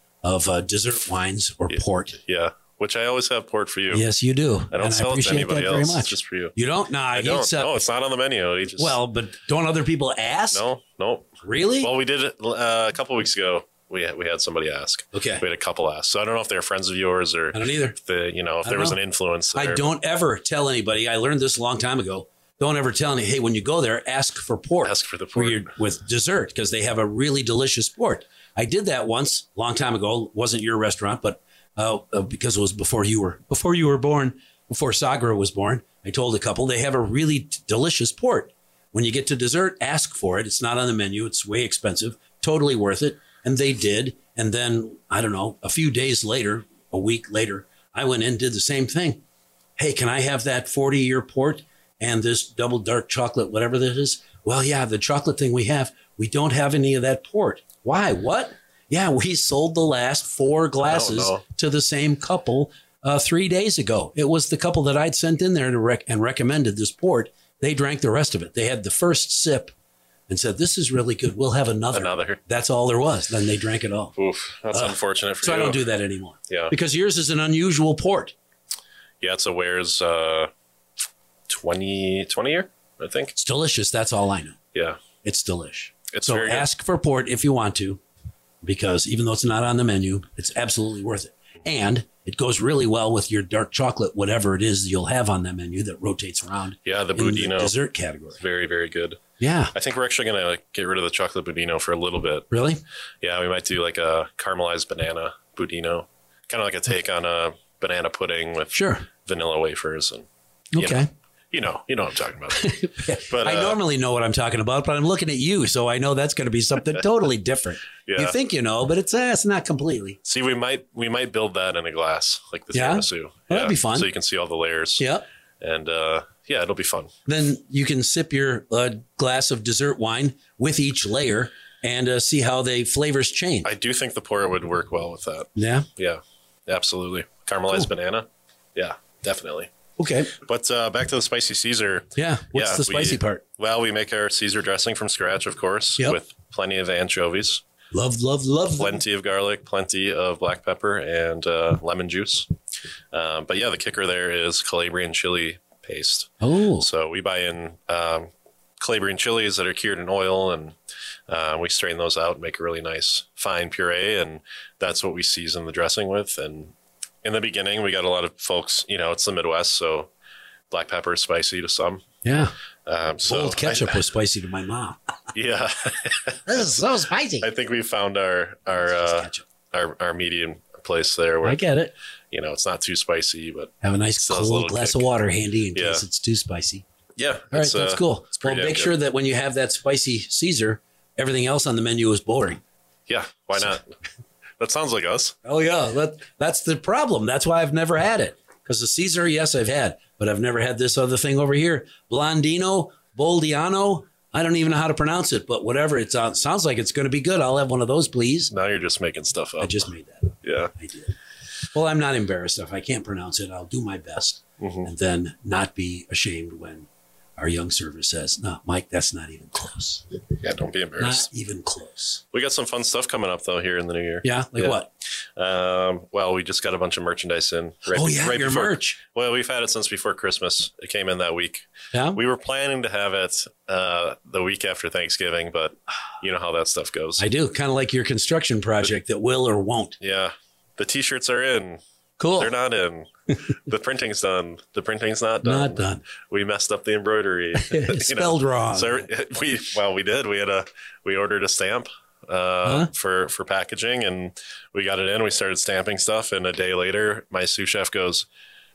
of uh, dessert wines or port. Yeah, which I always have poured for you. Yes, you do. I don't and I sell it to appreciate anybody that else. very It's much. just for you. you don't? Nah, I he don't. eats up- no, it's not on the menu. You just, well, but don't other people ask? no, no. Really? Well, we did it uh, a couple weeks ago. We had, we had somebody ask. okay. We had a couple ask. So I don't know if they're friends of yours or I don't either. if the you know if I there was don't an influence. There. Uh-huh. I don't ever tell anybody. I learned this a long time ago. Don't ever tell any. Hey, when you go there, ask for port. Ask for the for port. your- with dessert because they have a really delicious port. I did that once, long time ago. wasn't your restaurant, but uh, uh, because it was before you were before you were born, before Sagra was born. I told a couple they have a really t- delicious port. When you get to dessert, ask for it. It's not on the menu. It's way expensive. Totally worth it. And they did. And then I don't know, a few days later, a week later, I went in, did the same thing. Hey, can I have that 40 year port and this double dark chocolate, whatever that is? Well, yeah, the chocolate thing we have, we don't have any of that port. Why? Mm-hmm. What? Yeah, we sold the last four glasses know. to the same couple uh, three days ago. It was the couple that I'd sent in there to rec- and recommended this port. They drank the rest of it. They had the first sip and said, This is really good. We'll have another. Another. That's all there was. Then they drank it all. Oof, that's unfortunate for Uh, So you. I don't do that anymore Yeah, because yours is an unusual port. yeah, it's a wares uh, 20, 20 year, I think. It's delicious. That's all I know. Yeah, It's delish. it's So very good. ask for port if you want to, because even though it's not on the menu, it's absolutely worth it. And it goes really well with your dark chocolate, whatever it is you'll have on that menu that rotates around Yeah, the in the budino, dessert category. very very good. Yeah. I think we're actually gonna get rid of the chocolate budino for a little bit. Really? Yeah, we might do like a caramelized banana budino, kind of like a take on a banana pudding with Sure. vanilla wafers, and Yeah. Okay. you know, you know what I'm talking about. But I uh, normally know what I'm talking about, but I'm looking at you, so I know that's going to be something totally different. yeah. You think you know, but it's uh, it's not completely. See, we might we might build that in a glass like the Yeah? Oh, tiramisu. that'd be fun. So you can see all the layers. Yep. And uh, yeah, it'll be fun. then you can sip your uh, glass of dessert wine with each layer and uh, see how the flavors change. I do think the port would work well with that. yeah. Yeah, absolutely. Caramelized banana. Yeah, definitely. Okay. But uh, back to the spicy Caesar. Yeah. What's Yeah, the spicy we- part? Well, we make our Caesar dressing from scratch, of course, Yep. with plenty of anchovies, Love, love, love. plenty of garlic, plenty of black pepper, and uh, lemon juice. Um, but yeah, the kicker there is Calabrian chili paste. Oh, So we buy in um, Calabrian chilies that are cured in oil, and uh, we strain those out and make a really nice fine puree, and that's what we season the dressing with. And in the beginning, we got a lot of folks, you know, it's the Midwest, so black pepper is spicy to some. yeah. Um, so Boiled I- ketchup was spicy to my mom. yeah, This is so spicy. I think we found our our uh, ketchup. our, our medium place there where I get it. you know it's not too spicy, but Have a nice So it's a cold little glass kick. of water handy in Yeah. case it's too spicy. yeah, All right, it's, that's uh, cool. Well, pretty damn make good. sure that when you have that spicy Caesar, everything else on the menu is boring. Yeah, why So- not? that sounds like us. Oh yeah, that that's the problem. That's why I've never had it. Because the Caesar, yes, I've had, but I've never had this other thing over here, Blondino, Boldiano. I don't even know how to pronounce it, but whatever. It sounds sounds like it's going to be good. I'll have one of those, please. Now you're just making stuff up. I just made that. up. yeah. I did. Well, I'm not embarrassed if I can't pronounce it. I'll do my best, Mhm. and then not be ashamed when our young server says, "No, Mike, that's not even close. Yeah, don't be Not embarrassed. even close." We got some fun stuff coming up though here in the new year. Yeah, like Yeah. what? Um, well, we just got a bunch of merchandise in. Right, oh yeah, right your before, merch. Well, we've had it since before Christmas. It came in that week. Yeah. We were planning to have it uh, the week after Thanksgiving, but you know how that stuff goes. I do, kind of like your construction project that will or won't. yeah, the T-shirts are in. Cool. They're not in. the printing's done. The printing's not done. Not done. We messed up the embroidery. You know, Spelled wrong. So we well we did we had a we ordered a stamp uh, Huh? for for packaging and we got it in we started stamping stuff and a day later my sous chef goes